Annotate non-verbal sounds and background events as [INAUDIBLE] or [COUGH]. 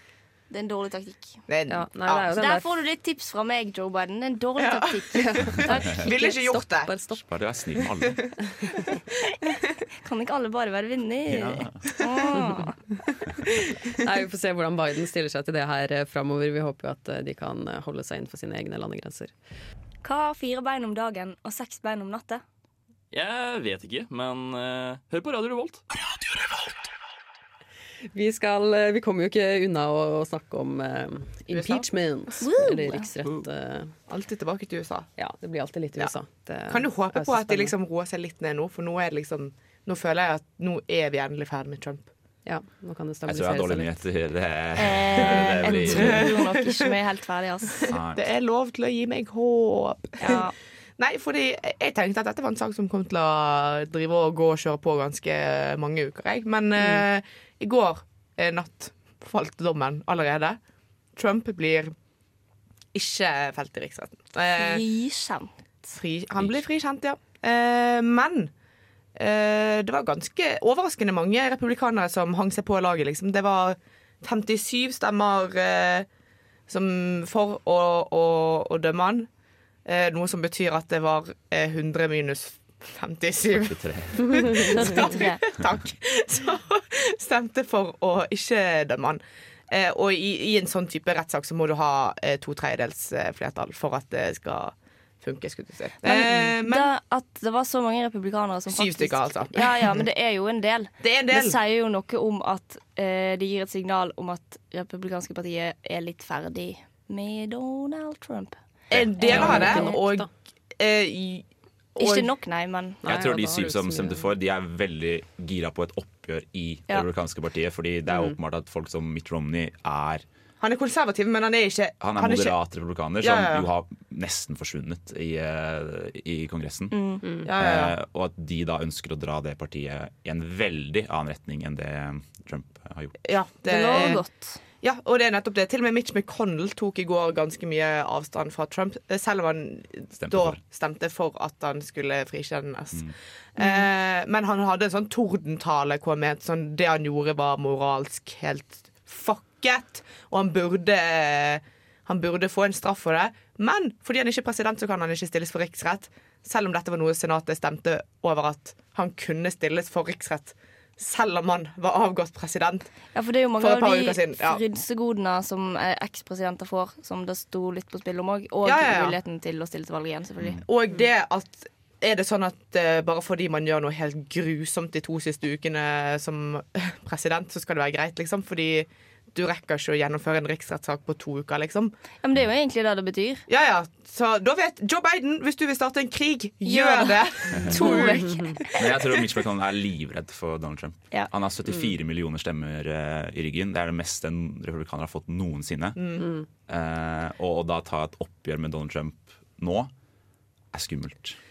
Det er en dårlig taktikk. Er- Ja, nei, Så der der får du litt tips fra meg, Joe Biden. Det er en dårlig taktikk. [LAUGHS] Takk. Ville ikke gjort det. Bare stopp. Bare vær snill med alle. Kan ikke alle bare være venner? Ja. Nei, Vi får se hvordan Biden stiller seg til det her eh, framover. Vi håper jo at eh, de kan eh, holde seg innenfor sine egne landegrenser. Hva har fire bein om dagen og seks bein om natta? Jeg vet ikke, men uh, hør på Radio Revolt. Vi, skal, eh, vi kommer jo ikke unna å, å snakke om uh, impeachment, eller riksrett. Uh. Alltid tilbake til USA. ja, det blir alltid litt Ja. USA. Det Kan du håpe på at de spennende. liksom roer seg litt ned nå, for nå er det liksom Nå føler jeg at nå er vi endelig ferdig med Trump. Ja, nå kan det Jeg tror jeg har seg dårlige litt. nyheter. Det, Eh, det jeg tror nok ikke vi er helt [LAUGHS] ferdige, altså. Det er lov til å gi meg håp. Ja. Nei, fordi jeg tenkte at dette var en sak som kom til å drive og gå og kjøre på ganske mange uker. Jeg. Men eh, i går uh, natt falt dommen allerede. Trump blir ikke felt i riksretten. Uh, Frikjent. fri, han blir frikjent, ja. Men det var ganske overraskende mange republikanere som hang seg på laget. Liksom. Det var 57 stemmer som for å, å, å dømme han. Eh, noe som betyr at det var eh, 100 minus 57. 43. [LAUGHS] [LAUGHS] Takk. Så stemte for å ikke dømme han. Eh, og i, i en sånn type rettssak så må du ha eh, to tredjedels eh, flertall for at det skal funke. skulle du si. Men, Eh, men det, at det var så mange republikanere som Syv faktisk stykker, altså. Ja, ja, men det er jo en del. det er en del. Det sier jo noe om at eh, det gir et signal om at republikanske partiet er litt ferdig med Donald Trump. En del har nok, og, eh, og Ikke nok, nei, men Nei, Jeg tror de syv som stemte for, de er veldig gira på et oppgjør i det Ja. republikanske partiet. Fordi det er Mm. åpenbart at folk som Mitt Romney er Han er konservativ, men han er ikke Han er han er ikke- republikaner, som ja, ja. jo har nesten forsvunnet i, eh, i Kongressen. ja, ja, ja. Eh, og at de da ønsker å dra det partiet i en veldig annen retning enn det Trump har gjort. Ja, det, det lover godt. Ja, og det er nettopp det. Til og med Mitch McConnell tok i går ganske mye avstand fra Trump, eh, selv om han Stemte da for. stemte for at han skulle frikjennes. Eh, men han hadde en sånn tordentale hvor han mente sånn, det han gjorde, var moralsk helt fucket, og han burde han burde få en straff for det. Men fordi han ikke er president, så kan han ikke stilles for riksrett. Selv om dette var noe Senatet stemte over at han kunne stilles for riksrett. Selv om han var avgått president. Ja, for det er jo mange av de ja. frynsegodene som ekspresidenter får, som det sto litt på spill om òg. Og Ja, ja, ja. muligheten til å stille til valg igjen, selvfølgelig. Og det at er det sånn at uh, bare fordi man gjør noe helt grusomt de to siste ukene som [LAUGHS] president, så skal det være greit, liksom? Fordi du rekker ikke å gjennomføre en riksrettssak på to uker, liksom. Ja, men det er jo egentlig det det betyr. Ja ja, så da vet Joe Biden, hvis du vil starte en krig, gjør Gjør det! [LAUGHS] To uker. [LAUGHS] Men jeg tror Mitch McConnell er livredd for Donald Trump. Ja. Han har 74 millioner stemmer uh, i ryggen. Det er det meste en republikaner har fått noensinne. Eh, og å da ta et oppgjør med Donald Trump nå er skummelt.